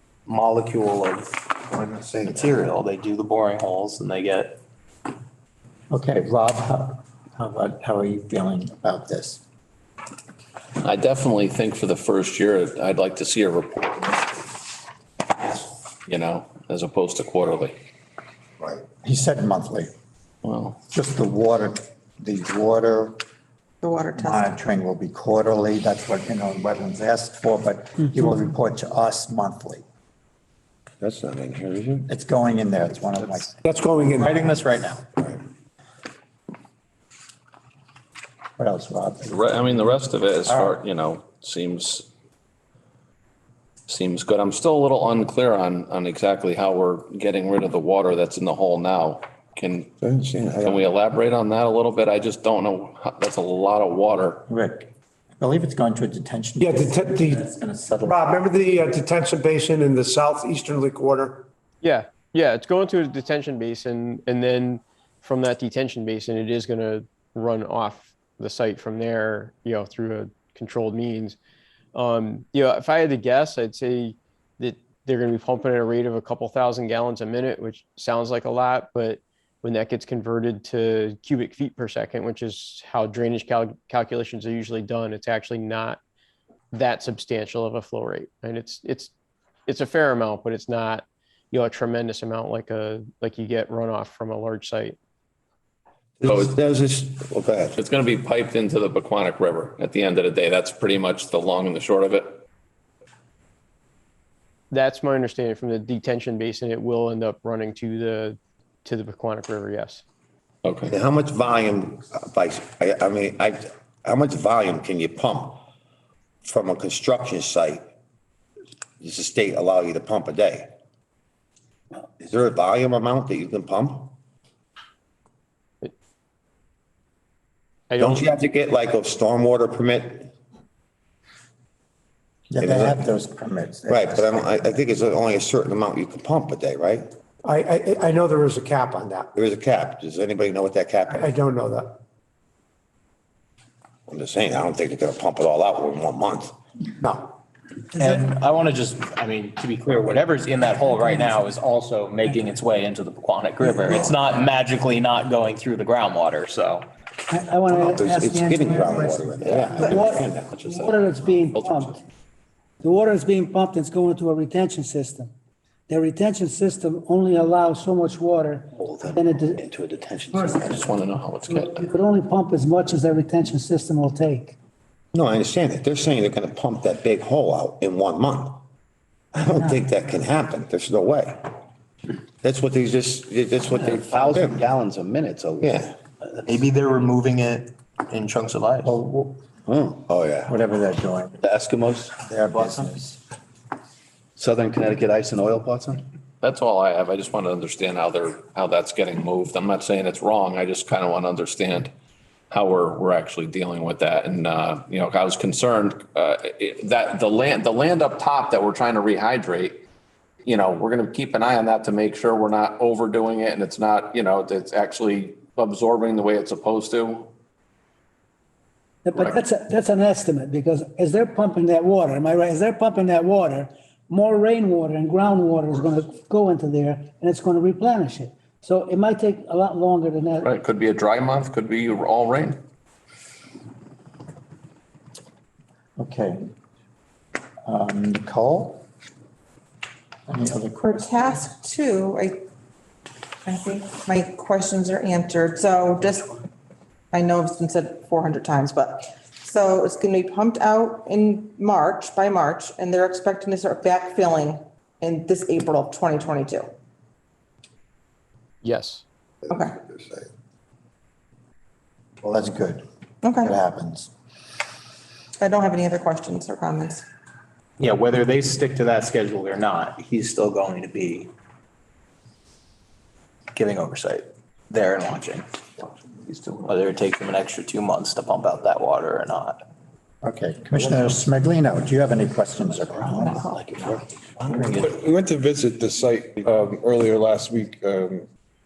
molecule of I'm not saying that. material. They do the boring holes and they get. Okay, Rob, how, how about, how are you feeling about this? I definitely think for the first year, I'd like to see a report. You know, as opposed to quarterly. Right. He said monthly, Well, just the water, the water The water test. monitoring will be quarterly, that's what, you know, wetlands asked for, but he will report to us monthly. That's not in here, is it? It's going in there, it's one of my, That's going in. writing this right now. What else, Rob? the re- I mean, the rest of it as far, you know, seems, seems good. I'm still a little unclear on, on exactly how we're getting rid of the water that's in the hole now. Can, I didn't see it. I can we don't- elaborate on that a little bit? I just don't know. how- That's a lot of water. Rick, I believe it's going to a detention. Yeah, the, te- the, It's gonna settle. Rob, remember the uh, detention basin in the southeasterly quarter? Yeah, yeah, it's going to a detention basin, and then from that detention basin, it is going to run off the site from there, you know, through a controlled means. Um, you know, if I had to guess, I'd say that they're going to be pumping at a rate of a couple thousand gallons a minute, which sounds like a lot, but when that gets converted to cubic feet per second, which is how drainage cal- calculations are usually done, it's actually not that substantial of a flow rate, and it's it's it's a fair amount, but it's not you know a tremendous amount like a like you get runoff from a large site So it's- There's this, well, bad. It's going to be piped into the Paquonic River at the end of the day. That's pretty much the long and the short of it. that's my understanding from the detention basin it will end up running to the to the Pequannock river yes Okay. How much volume, uh, by, I, I mean, I, how much volume can you pump from a construction site? Does the state allow you to pump a day? Is there a volume amount that you can pump? i don't Don't you have to get like a stormwater permit? Yeah, they have those permits. Right, but I don't, I, I think it's only a certain amount you can pump a day, right? I, I, I know there is a cap on that. There is a cap. Does anybody know what that cap I is? don't know that. I'm just saying, I don't think they're gonna pump it all out in one month. No. And I want to just, I mean, to be clear, whatever's in that hole right now is also making its way into the Paquonic River. It's not magically not going through the groundwater, so. I, I want to It's ask it's Andrew. getting groundwater in there. The water the water that's being pumped, the water that's being pumped is going into a retention system. The retention system only allows so much water, and it, Into a detention. I just want to know how it's you getting. could only pump as much as that retention system will take. No, I understand that. They're saying they're gonna pump that big hole out in one month. I don't think that can happen. There's no way. That's what they just, that's what they. thousand gallons a minute, so. Yeah. Maybe they're removing it in chunks of ice. Well, Oh, yeah. Whatever they're doing, The Eskimos, their business. Southern Connecticut Ice and Oil Watson? That's all I have. I just want to understand how they're, how that's getting moved. I'm not saying it's wrong. I just kind of want to understand how we're, we're actually dealing with that. And, uh, you know, I was concerned, uh, it- that the land, the land up top that we're trying to rehydrate, you know, we're going to keep an eye on that to make sure we're not overdoing it and it's not, you know, it's actually absorbing the way it's supposed to. But that's, a- that's an estimate, because as they're pumping that water, am I right, as they're pumping that water, more rainwater and groundwater is gonna go into there, and it's gonna replenish it. So it might take a lot longer than that. Right? Could be a dry month, could be all rain. Okay. Um, Nicole? Any other For questions? task two, I, I think my questions are answered. So just, I know it's been said 400 times, but, so it's going to be pumped out in March, by March, and they're expecting to start backfilling in this April of 2022. yes Okay, Well, that's good. It okay. happens. I don't have any other questions or comments. Yeah, whether they stick to that schedule or not, he's still going to be giving oversight there and watching. Whether it takes him an extra two months to pump out that water or not. Okay, Commissioner Smiglino, do you have any questions or comments? We went to visit the site um, earlier last week. um,